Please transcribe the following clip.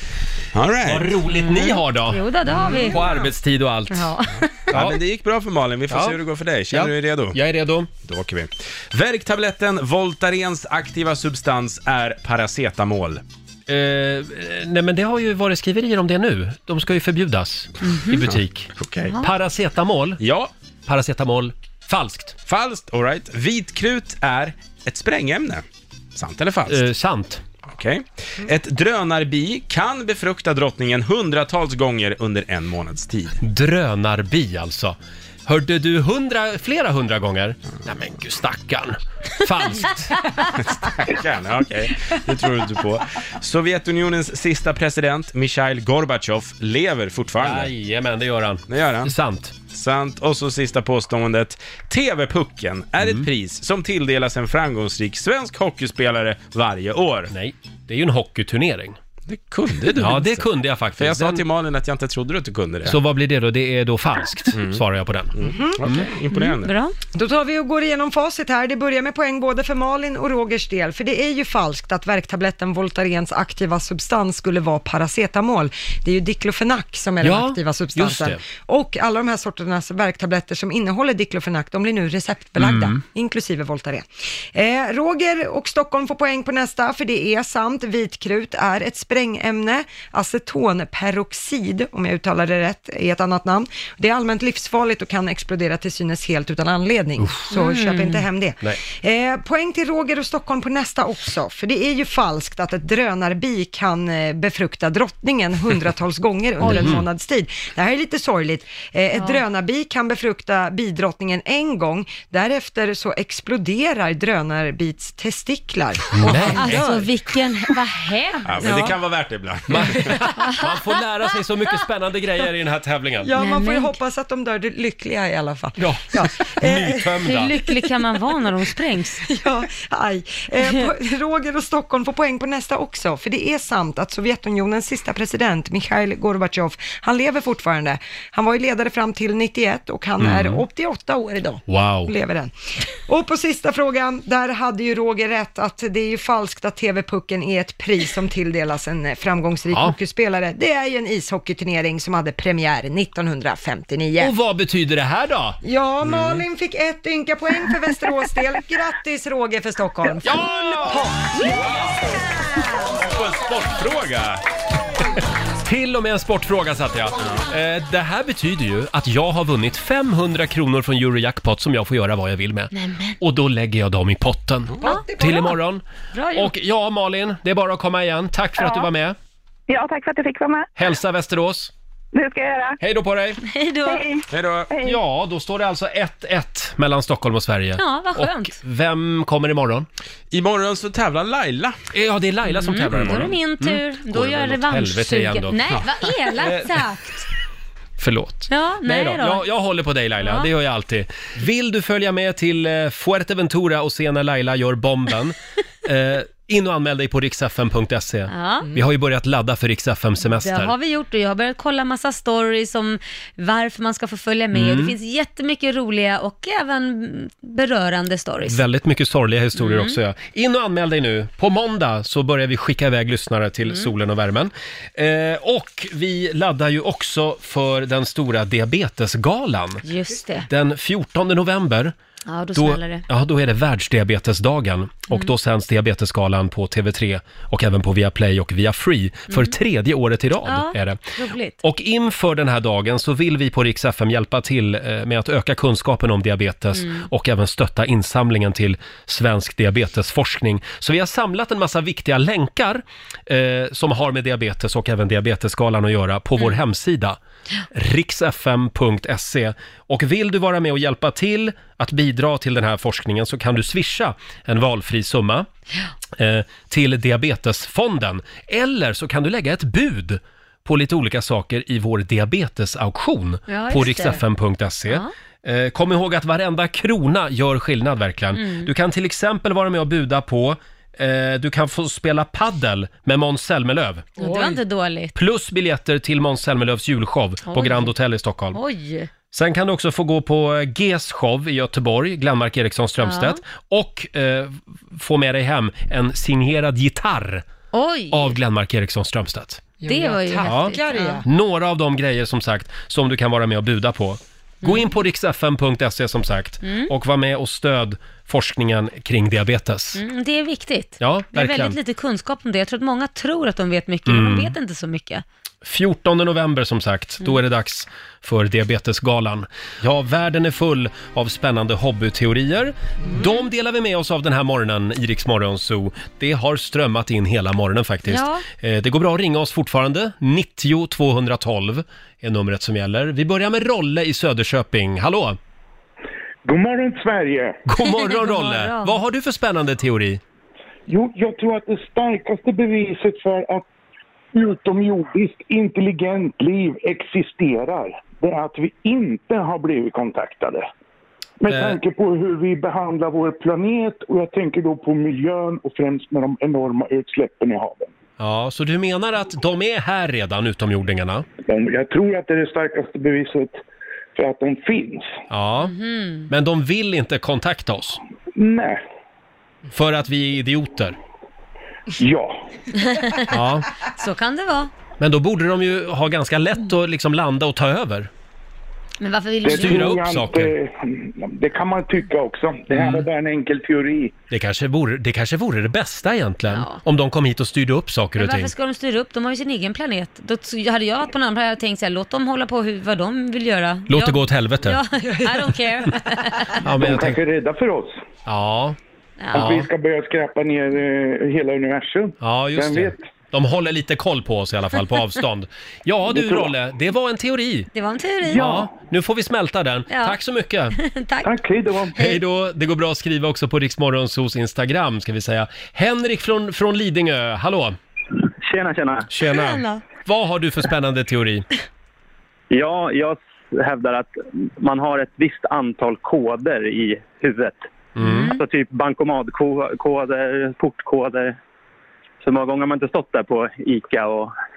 All right. Vad roligt ni har då. Jo då, det har vi. På arbetstid och allt. Ja. Ja, men det gick bra för Malin. Vi får Ja. se hur det går för dig. Känner Ja. du dig redo? Jag är redo. Då åker vi. Värktabletten Voltarens aktiva substans är paracetamol. Eh, nej men det har ju varit skriverier om det nu. De ska ju förbjudas i butik. Okej. Paracetamol. Ja. Paracetamol. Falskt. Falskt, alright. Vitkrut är ett sprängämne. Sant eller falskt? Eh. sant. Okej. Ett drönarbi kan befrukta drottningen hundratals gånger under en månads tid. Drönarbi alltså. Hörde du hundra, flera hundra gånger? Nej men gud stackarn. Falskt. Stackarn, okej. Det tror du inte på. Sovjetunionens sista president, Mikhail Gorbachev, lever fortfarande. Jajamän, det gör han. Det gör han. Sant. Sant. Och så sista påståendet. TV-pucken är ett pris som tilldelas en framgångsrik svensk hockeyspelare varje år. Nej, det är ju en hockeyturnering. Det kunde du Ja, inte. det kunde jag faktiskt. För jag sa Den- till Malin att jag inte trodde att du kunde det. Så vad blir det då? Det är då falskt, Mm. svarar jag på den. Okej, imponerande. Bra. Då tar vi och går igenom facit här. Det börjar med poäng både för Malin och Rogers del, för det är ju falskt att värktabletten Voltarens aktiva substans skulle vara paracetamol. Det är ju diklofenac som är Ja, den aktiva substansen. just Och alla de här sorternas värktabletter som innehåller diklofenac, de blir nu receptbelagda, Mm. inklusive Voltaren. Eh, Roger och Stockholm får poäng på nästa, för det är sant. Vitkrut är ett sprängämne. Acetonperoxid, om jag uttalar det rätt, är ett annat namn. Det är allmänt livsfarligt och kan explodera till synes helt utan anledning. Så Mm. köp inte hem det. Nej. Eh, poäng till Roger och Stockholm på nästa också, för det är ju falskt att ett drönarbi kan eh, befrukta drottningen hundratals gånger under en Oj. månads tid. Det här är lite sorgligt. Eh, ett Ja. drönarbi kan befrukta bidrottningen en gång, därefter så exploderar drönarbits testiklar. Och Nej. han Alltså dör. vilken, vad hemskt. Ja, men det kan vara värt det ibland. Man får lära sig så mycket spännande grejer i den här tävlingen. Ja, man får ju men- hoppas att de dör lyckliga i alla fall. Ja, Hur Eh, Eh, nytömda. lycklig kan man vara när de sprängs? Ja, aj. Eh, po- Roger och Stockholm får poäng på nästa också, för det är sant att Sovjetunionens sista president, Mikhail Gorbachev, han lever fortfarande. Han var ju ledare fram till 91 och han är 88 år idag. Mm. Wow. Lever den. Och på sista frågan, där hade ju Roger rätt att det är ju falskt att TV-pucken är ett pris som tilldelas en eh, framgångsrik Ja. hockeyspelare. Det är ju en ishockeyturnering som hade premiär 1959. Och vad betyder det här då? Ja, Malin fick ett ynka poäng för Västerås del. Grattis Roger för Stockholm. På en sportfråga. Till och med en sportfråga satte jag. Eh, Det här betyder ju att jag har vunnit 500 kronor från Eurojackpot som jag får göra vad jag vill med. Och då lägger jag dem i potten. Till imorgon. Bra gjort. Och ja, Malin, det är bara att komma igen. Tack för att du var med. Ja, tack för att jag fick vara med. Hälsa Västerås. Det ska jag göra. Hej då på dig! Hej då. Hej. Hej då. Ja, då står det alltså 1-1 mellan Stockholm och Sverige. Ja, vad skönt. Och vem kommer imorgon? Imorgon så tävlar Laila. Ja, det är Laila som tävlar Då är det imorgon. min tur. Då det gör jag väl åt helvete igen då. revanschsugen. Nej, vad elakt sagt. Förlåt. Ja, nej då. Jag, jag håller på dig Laila, Ja. det gör jag alltid. Vill du följa med till eh, Fuerteventura och se när Laila gör bomben? eh, in och anmäl dig på riksfm.se. Ja. Mm. Vi har ju börjat ladda för riksfm Det semester har vi gjort och jag har börjat kolla massa stories om varför man ska få följa med. Mm. Det finns jättemycket roliga och även berörande stories. Väldigt mycket sorgliga historier Mm. också. Ja. In och anmäl dig nu. På måndag så börjar vi skicka iväg lyssnare till Mm. solen och värmen. Eh, och vi laddar ju också för den stora diabetesgalan. Just det. Den 14 november Ja, då Då, smäller det. ja, då är det världsdiabetesdagen och Mm. då sänds diabetesgalan på TV3 och även på Viaplay och via Free för Mm. tredje året i rad. Ja, är det. Roligt. Och inför den här dagen så vill vi på Rix FM hjälpa till eh, med att öka kunskapen om diabetes Mm. och även stötta insamlingen till svensk diabetesforskning. Så vi har samlat en massa viktiga länkar eh, som har med diabetes och även diabetesgalan att göra på vår hemsida riksfm.se. Och vill du vara med och hjälpa till att bidra till den här forskningen så kan du swisha en valfri summa eh, till Diabetesfonden. Eller så kan du lägga ett bud på lite olika saker i vår diabetesauktion Ja, på just det. riksfm.se. Eh, Kom ihåg att varenda krona gör skillnad verkligen. Mm. Du kan till exempel vara med och buda på eh, du kan få spela paddel med Måns Zelmerlöw. Ja, det var inte dåligt. Plus biljetter till Måns Zelmerlöws julshow på Oj. Grand Hotel i Stockholm. Oj! Sen kan du också få gå på eh, Gs show i Göteborg, Glenmark Eriksson Strömstedt. Och eh, få med dig hem en signerad gitarr Oj! av Glenmark Eriksson Strömstedt. Det var ju häftigt. Ja. Några av de grejer som sagt som du kan vara med och buda på. Gå in på riksfm.se som sagt Mm. och var med och stöd forskningen kring diabetes. Mm, det är viktigt. Ja, Det är verkligen. väldigt lite kunskap om det. Jag tror att många tror att de vet mycket, men de Mm. vet inte så mycket. 14 november som sagt, Mm. då är det dags för Diabetesgalan. Ja, världen är full av spännande hobbyteorier. Mm. De delar vi med oss av den här morgonen i Rix Morgon Zoo. Det har strömmat in hela morgonen faktiskt. Ja. Eh, Det går bra att ringa oss fortfarande. 90 212 är numret som gäller. Vi börjar med Rolle i Söderköping. Hallå! God morgon Sverige! God morgon God Rolle! morgon. Vad har du för spännande teori? Jo, jag tror att det starkaste beviset för att utomjordiskt intelligent liv existerar, det är att vi inte har blivit kontaktade. Med Eh. tanke på hur vi behandlar vår planet och jag tänker då på miljön och främst med de enorma utsläppen i haven. Ja, så du menar att de är här redan, utomjordingarna? Men jag tror att det är det starkaste beviset för att de finns. Ja, Mhm. men de vill inte kontakta oss. Nej. För att vi är idioter. Ja. ja. Så kan det vara. Men då borde de ju ha ganska lätt att liksom landa och ta över. Men varför vill Det du tror jag inte. Det kan man tycka också. Det Mm. här är bara en enkel teori. Det kanske vore det, kanske vore det bästa egentligen, om de kom hit och styrde upp saker Men och ting. varför ska de styra upp? De har ju sin egen planet. Då t- hade jag varit på en annan planet hade jag tänkt så här, låt dem hålla på hur, vad de vill göra. Låt jag, det gå åt helvete. Ja, I don't care. Ja, men jag kanske är rädda för oss. Ja. Att vi Ja, ska börja skräpa ner eh, hela universum. ja just Vem det. vet? De håller lite koll på oss i alla fall, på avstånd. Ja Det du tror jag. Rolle, det var en teori. Det var en teori. nu får vi smälta den. Ja. Tack så mycket. Tack. hej då. Hej då. Det går bra att skriva också på Riksmorgonsos Instagram ska vi säga. Henrik från, från Lidingö, hallå! Tjena, tjena. Tjena. Vad har du för spännande teori? Ja, jag hävdar att man har ett visst antal koder i huvudet. Mm. Alltså typ bankomatkoder, portkoder. Så många gånger har man inte stått där på ICA och